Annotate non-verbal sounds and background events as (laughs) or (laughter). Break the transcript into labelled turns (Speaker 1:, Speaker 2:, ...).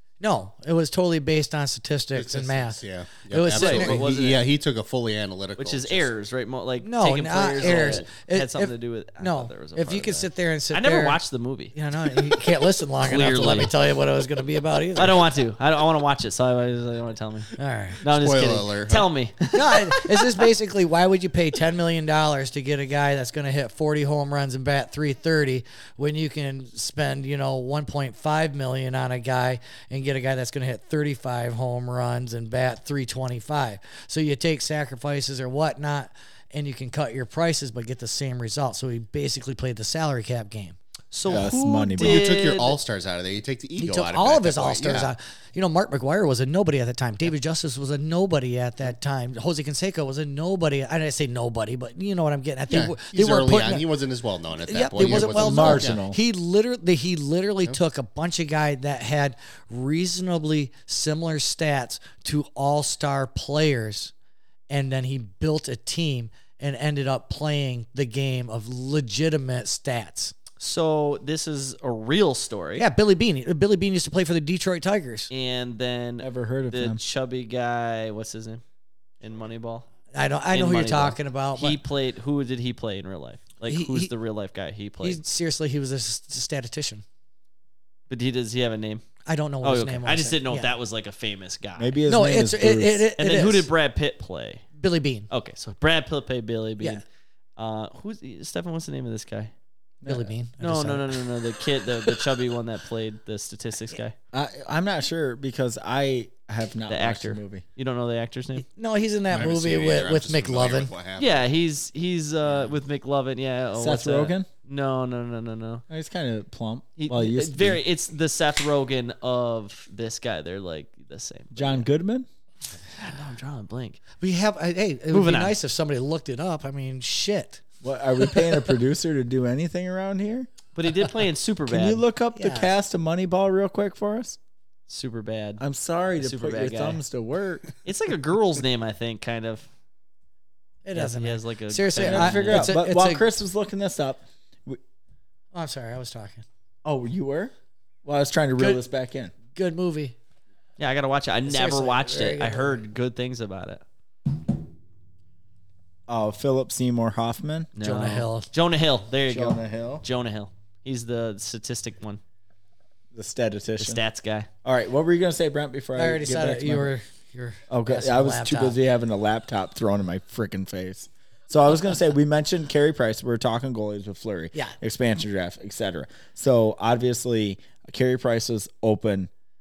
Speaker 1: No, it was totally based on statistics, and math.
Speaker 2: Yeah.
Speaker 1: It was sitting
Speaker 2: absolutely.
Speaker 3: there- But wasn't
Speaker 2: He- yeah, he took a fully analytical.
Speaker 3: which is
Speaker 2: just-
Speaker 3: errors, right? Mo- like
Speaker 1: No,
Speaker 3: taking
Speaker 1: not
Speaker 3: players
Speaker 1: errors.
Speaker 3: that
Speaker 1: If-
Speaker 3: had something
Speaker 1: if-
Speaker 3: to do with. I
Speaker 1: No,
Speaker 3: thought there was a
Speaker 1: if
Speaker 3: part
Speaker 1: you
Speaker 3: of
Speaker 1: could
Speaker 3: that.
Speaker 1: sit there and sit
Speaker 3: I never
Speaker 1: there-
Speaker 3: watched the movie.
Speaker 1: Yeah, no, (laughs) you can't listen long enough to let me
Speaker 3: Clearly.
Speaker 1: tell you what it was going to be about either.
Speaker 3: I don't want to. I don't. I want to watch it. So I, I just- I don't want to tell me.
Speaker 1: All right.
Speaker 3: No, I'm just
Speaker 2: Spoiler
Speaker 3: kidding.
Speaker 2: alert.
Speaker 3: Tell me.
Speaker 1: No, it- it's just basically why would you pay ten million dollars to get a guy that's going to hit forty home runs and bat three thirty when you can spend you know one point five million on a guy and get a guy that's going to hit thirty five home runs and bat three twenty five. So you take sacrifices or whatnot, and you can cut your prices but get the same result. So he basically played the salary cap game.
Speaker 3: (laughs) So
Speaker 4: Yes,
Speaker 3: who
Speaker 4: money, but
Speaker 3: did?
Speaker 2: You took your all stars out of there. You take the ego
Speaker 1: He took
Speaker 2: out of
Speaker 1: all
Speaker 2: it
Speaker 1: of his
Speaker 2: at that
Speaker 1: all
Speaker 2: point.
Speaker 1: stars
Speaker 2: Yeah.
Speaker 1: out. You know, Mark McGuire was a nobody at the time. David Justice was a nobody at that time. Jose Canseco was a nobody. I didn't say nobody, but you know what I'm getting at. They,
Speaker 2: Yeah,
Speaker 1: were they
Speaker 2: he's
Speaker 1: weren't
Speaker 2: early
Speaker 1: putting.
Speaker 2: on. He wasn't as well known at that
Speaker 1: Yep,
Speaker 2: point.
Speaker 1: it wasn't
Speaker 2: He
Speaker 1: well
Speaker 2: as
Speaker 1: known.
Speaker 4: marginal.
Speaker 1: He literally he literally took a bunch of guy that had reasonably similar stats to all star players, and then he built a team and ended up playing the game of legitimate stats.
Speaker 3: So this is a real story.
Speaker 1: Yeah, Billy Bean. Billy Bean used to play for the Detroit Tigers.
Speaker 3: And then
Speaker 4: Never heard of
Speaker 3: the
Speaker 4: him.
Speaker 3: chubby guy. What's his name? In Moneyball.
Speaker 1: I know I know
Speaker 3: In
Speaker 1: who you're
Speaker 3: Moneyball.
Speaker 1: talking about.
Speaker 3: He
Speaker 1: but-
Speaker 3: played. Who did he play in real life? Like
Speaker 1: Oh, He-
Speaker 3: who's
Speaker 1: he-
Speaker 3: the real life guy he
Speaker 1: He
Speaker 3: played?
Speaker 1: seriously, he was a s- statistician.
Speaker 3: but he does he have a name?
Speaker 1: I don't know what
Speaker 3: Oh,
Speaker 1: his
Speaker 3: okay.
Speaker 1: name was.
Speaker 3: I just didn't know if
Speaker 1: Yeah.
Speaker 3: that was like a famous guy.
Speaker 4: Maybe his
Speaker 1: no,
Speaker 4: name
Speaker 1: it's
Speaker 4: is
Speaker 1: it, it,
Speaker 4: Bruce.
Speaker 1: it,
Speaker 3: And
Speaker 1: it
Speaker 3: then who
Speaker 1: is.
Speaker 3: did Brad Pitt play?
Speaker 1: Billy Bean?
Speaker 3: Okay, so Brad Pitt played Billy Bean.
Speaker 1: Yeah.
Speaker 3: Uh, who's Stefan? What's the name of this guy?
Speaker 1: Billy Bean. I
Speaker 3: No,
Speaker 1: just
Speaker 3: no,
Speaker 1: said
Speaker 3: no, no,
Speaker 1: it.
Speaker 3: no. The kid, the, the chubby one that played the statistics guy,
Speaker 4: I, I'm not sure because I have not
Speaker 3: the
Speaker 4: watched
Speaker 3: actor.
Speaker 4: the movie.
Speaker 3: You don't know the
Speaker 4: (laughs)
Speaker 3: actor's name?
Speaker 1: No, he's in that
Speaker 2: I haven't
Speaker 1: movie
Speaker 2: seen it either.
Speaker 1: with,
Speaker 2: I'm
Speaker 1: with
Speaker 2: just familiar
Speaker 1: McLovin.
Speaker 2: with what happened.
Speaker 3: Yeah, he's he's uh with McLovin. Yeah, oh,
Speaker 4: Seth
Speaker 3: what's that?
Speaker 4: Rogen?
Speaker 3: No, no, no, no, no.
Speaker 4: He's kind of plump.
Speaker 3: He,
Speaker 4: well, he
Speaker 3: it's
Speaker 4: used to be.
Speaker 3: very. It's the Seth Rogen of this guy. They're like the same.
Speaker 4: John Goodman.
Speaker 3: God, no, I'm drawing a blank.
Speaker 1: We have. I- Hey, it would
Speaker 3: Moving
Speaker 1: be
Speaker 3: on.
Speaker 1: nice if somebody looked it up. I mean, shit.
Speaker 4: What are we paying a producer to do anything around here?
Speaker 3: But he did play
Speaker 4: (laughs)
Speaker 3: in Superbad.
Speaker 4: Can you look up the
Speaker 1: Yeah.
Speaker 4: cast of Moneyball real quick for us?
Speaker 3: Superbad.
Speaker 4: I'm sorry to
Speaker 3: Super
Speaker 4: put your
Speaker 3: bad guy.
Speaker 4: thumbs to (laughs) work.
Speaker 3: it's like a girl's name, I think, kind of.
Speaker 1: It doesn't.
Speaker 3: He
Speaker 1: matter.
Speaker 3: has like a
Speaker 1: Seriously,
Speaker 4: I
Speaker 3: thing.
Speaker 4: gotta
Speaker 1: I-
Speaker 4: figure
Speaker 1: it's
Speaker 4: out.
Speaker 1: a-
Speaker 4: but
Speaker 1: it's
Speaker 4: while
Speaker 1: a-
Speaker 4: Chris was looking this up,
Speaker 1: Oh, I'm sorry, I was talking.
Speaker 4: oh, you were? Well, I was trying to reel
Speaker 1: Good.
Speaker 4: this back in.
Speaker 1: Good movie.
Speaker 3: yeah, I gotta watch it. I never
Speaker 1: Seriously,
Speaker 3: watched
Speaker 1: very
Speaker 3: it.
Speaker 1: good
Speaker 3: I heard good things about it.
Speaker 4: Oh, Philip Seymour Hoffman,
Speaker 3: No.
Speaker 1: Jonah Hill.
Speaker 3: Jonah Hill. There you go.
Speaker 4: Jonah Hill,
Speaker 3: Jonah Hill. He's the statistic one,
Speaker 4: the
Speaker 3: the
Speaker 4: statistician.
Speaker 3: stats guy.
Speaker 4: All right, what were you gonna say, Brent? Before I,
Speaker 1: I already
Speaker 4: get
Speaker 1: said
Speaker 4: back
Speaker 1: it.
Speaker 4: to
Speaker 1: You
Speaker 4: my-
Speaker 1: were. You're.
Speaker 4: Okay,
Speaker 1: that's
Speaker 4: I
Speaker 1: the
Speaker 4: was too
Speaker 1: laptop.
Speaker 4: busy having a laptop thrown in my freaking face. So I was going to say we mentioned Carey Price. We were talking goalies with Flurry,
Speaker 1: Yeah.
Speaker 4: expansion draft, etc. So obviously Carey Price was open